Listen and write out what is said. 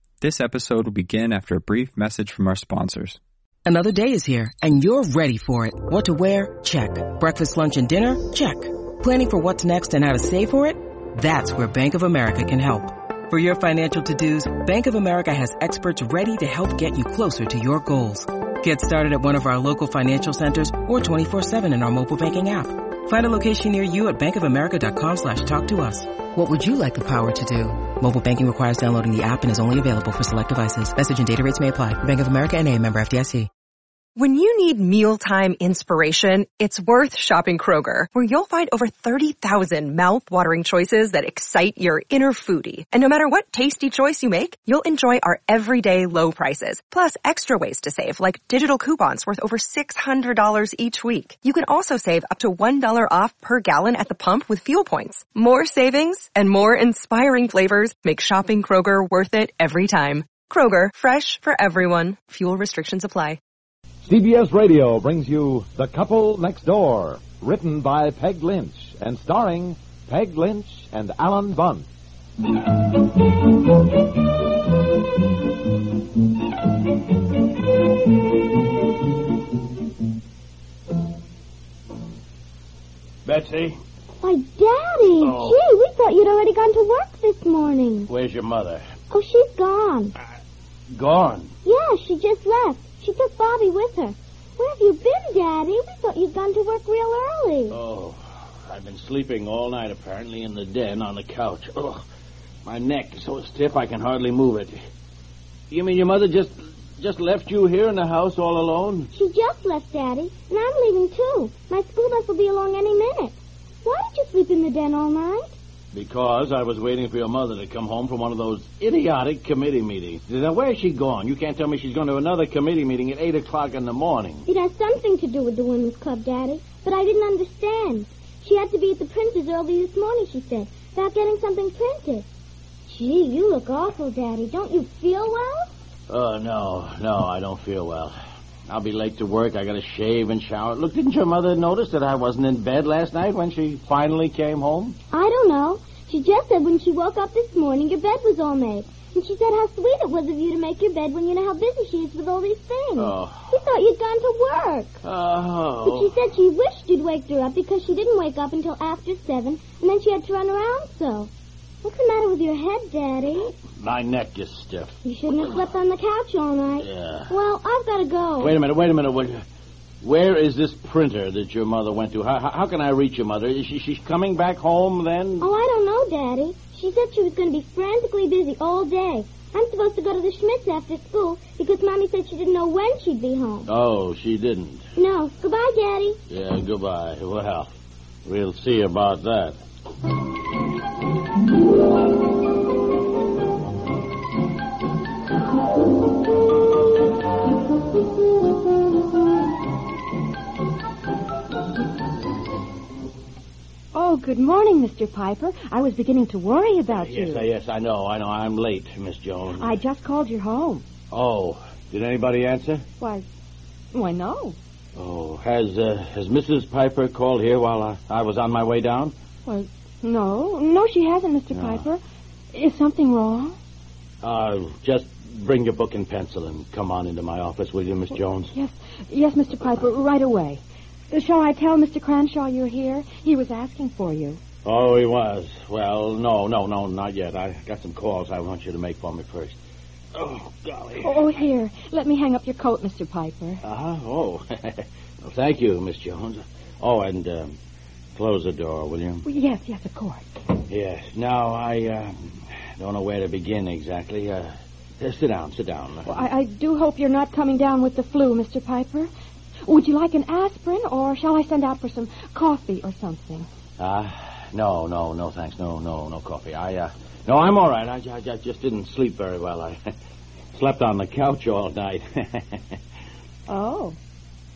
This episode will begin after a brief message from our sponsors. Another day is here and you're ready for it. What to wear? Check. Breakfast, lunch, and dinner? Check. Planning for what's next and how to save for it? That's where Bank of America can help. For your financial to-dos, Bank of America has experts ready to help get you closer to your goals. Get started at one of our local financial centers or 24-7 in our mobile banking app. Find a location near you at bankofamerica.com slash talk to us. What would you like the power to do? Mobile banking requires downloading the app and is only available for select devices. Message and data rates may apply. Bank of America and a member FDIC. When you need mealtime inspiration, it's worth shopping Kroger, where you'll find over 30,000 mouth-watering choices that excite your inner foodie. And no matter what tasty choice you make, you'll enjoy our everyday low prices, plus extra ways to save, like digital coupons worth over $600 each week. You can also save up to $1 off per gallon at the pump with fuel points. More savings and more inspiring flavors make shopping Kroger worth it every time. Kroger, fresh for everyone. Fuel restrictions apply. CBS Radio brings you The Couple Next Door, written by Peg Lynch and starring Peg Lynch and Alan Bunt. Betsy, Why, Daddy! Oh. Gee, we thought you'd already gone to work this morning. where's your mother? Oh, she's gone. Gone. Yeah, she just left. She took Bobby with her. Where have you been, Daddy? We thought you'd gone to work real early. Oh, I've been sleeping all night apparently in the den on the couch. Oh, my neck is so stiff I can hardly move it. You mean your mother just just left you here in the house all alone? She just left, Daddy, and I'm leaving too. My school bus will be along any minute. Why did you sleep in the den all night? Because I was waiting for your mother to come home from one of those idiotic committee meetings. Now where's she gone? You can't tell me she's going to another committee meeting at eight o'clock in the morning. It has something to do with the women's club, Daddy, but I didn't understand. She had to be at the printer's early this morning, she said, about getting something printed. Gee, you look awful, Daddy. Don't you feel well? Oh no, no, I don't feel well. I'll be late to work. I gotta shave and shower. Look, didn't your mother notice that I wasn't in bed last night when she finally came home? I don't know. She just said when she woke up this morning, your bed was all made. And she said how sweet it was of you to make your bed when you know how busy she is with all these things. Oh. She thought you'd gone to work. But she Oh. said she wished you'd waked her up because she didn't wake up until after seven, and then she had to run around so. What's the matter with your head, Daddy? My neck is stiff. You shouldn't have slept on the couch all night. Yeah. Well, I've got to go. Wait a minute, wait a minute. What- Where is this printer that your mother went to? How, how how can I reach your mother? Is she she's coming back home then? Oh, I don't know, Daddy. She said she was going to be frantically busy all day. I'm supposed to go to the Schmidt's after school because Mommy said she didn't know when she'd be home. Oh, she didn't. No. Goodbye, Daddy. Yeah, goodbye. Well, we'll see about that. Oh, good morning, Mr. Piper. I was beginning to worry about Yes, you. Hmm. I, yes, I know, I know. I'm late, Miss Uh, Jones. I just called your home. Oh, did anybody answer? Why? Why no? Oh, has uh, has Mrs. Piper called here while I, I was on my way down? Why no? No, she hasn't, Mr. No. Piper. Is something wrong? Uh, just bring your book and pencil and come on into my office, will you, Miss Jones? Yes, yes, Mr. Piper, right away. Shall I tell Mr. Cranshaw you're here? He was asking for you. Oh, he was. Well, no, no, no, not yet. I got some calls I want you to make for me first. Oh, golly. Oh, here. Let me hang up your coat, Mr. Piper. Uh-huh. Oh, well, thank you, Miss Jones. Oh, and um, close the door, will you? Well, yes, yes, of course. Yes. Now, I um, don't know where to begin exactly. Uh, uh, sit down, sit down. Well, I, I do hope you're not coming down with the flu, Mr. Piper. Would you like an aspirin, or shall I send out for some coffee or something? Ah, no, no, no, thanks. No, no, no coffee. I, uh, no, I'm all right. I, I, I just didn't sleep very well. I slept on the couch all night. Oh.